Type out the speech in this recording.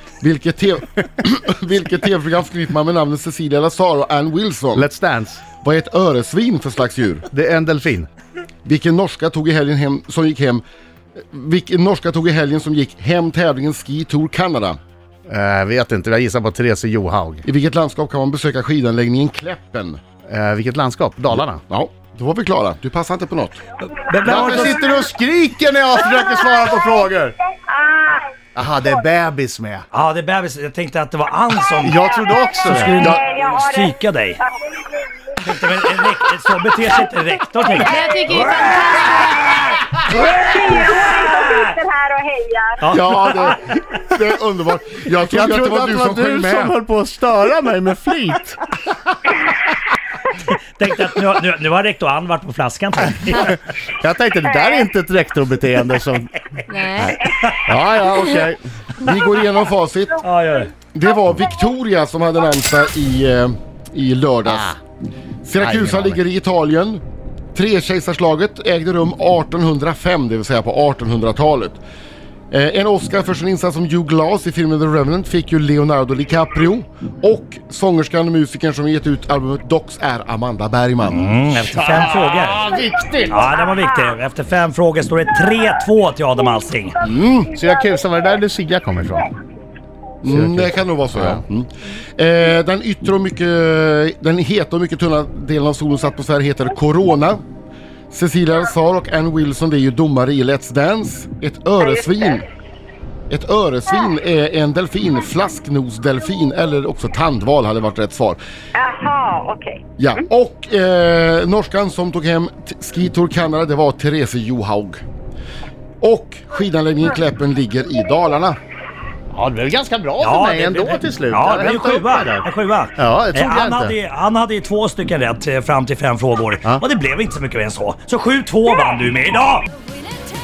Vilket te- vilket tv-program förknippar man med namnen Cecilia Lazar och Ann Wilson? Let's Dance. Vad är ett öresvin för slags djur? Det är en delfin. Vilken norska tog i helgen hem som gick hem vilken norska tog i helgen som gick hem tävlingen Ski Tour Canada? Eh, vet inte, jag gissar på Therese Johaug. I vilket landskap kan man besöka skidanläggningen Kläppen? Eh, vilket landskap? Dalarna. Ja, då var vi klara. Du passar inte på något. Men vem var Varför det sitter du och skriker när jag försöker svara på frågor? Aha, det är bebis med. Ja, det är bebis. Jag tänkte att det var Ann som Jag trodde också det. Nej, Eh, jag har det. psykade dig. Tänkte, men, en rekt- så beter sig inte en rektor, tänkte jag. Jag tycker det är fantastiskt. Sitter här och hejar. Ja, det, det är underbart. Jag trodde, Jag att det trodde var att du som sjöng med. höll på att störa mig med flit. Tänkte att nu, nu, nu har rektor Ann varit på flaskan. På. Jag tänkte det där är inte ett rektorbeteende som... Nej. Ja, ja, okej. Vi går igenom facit. Ja, gör det. Det var Victoria som hade namnsdag i, eh, i lördags. Ah. Siracusa Nej, ingen ligger i Italien. Trekejsarslaget ägde rum 1805, det vill säga på 1800-talet. Eh, en Oscar för sin insats som Hugh Glass i filmen The Revenant fick ju Leonardo DiCaprio. Och sångerskan och musikern som gett ut albumet Dox är Amanda Bergman. Mm. Mm, Efter fem frågor. viktigt! Ja, den var viktig. Efter fem frågor står det 3-2 till Adam Alsing. Mm, Syrakusa, var det där Lucia kommer ifrån? Mm, det kan nog vara så ja. Mm. Eh, den yttre och mycket, den heta och mycket tunna delen av solens atmosfär heter Corona. Cecilia Sar och Ann Wilson det är ju domare i Let's Dance. Ett öresvin. Ett öresvin är en delfin, flasknosdelfin eller också tandval hade varit rätt svar. Jaha, okej. Ja, och eh, norskan som tog hem t- Ski Tour Canada det var Therese Johaug. Och skidanläggningen Kläppen ligger i Dalarna. Ja, det blev ganska bra för mig ändå till slut. Ja, Jag det blev en hämtade upp sjua. det där. En sjua. Ja, det trodde Eh, jag Ann inte. hade, ju- Ann hade ju två stycken rätt eh, fram till fem frågor. Ja. Och det blev inte så mycket mer än så. Så 7-2 vann du med idag!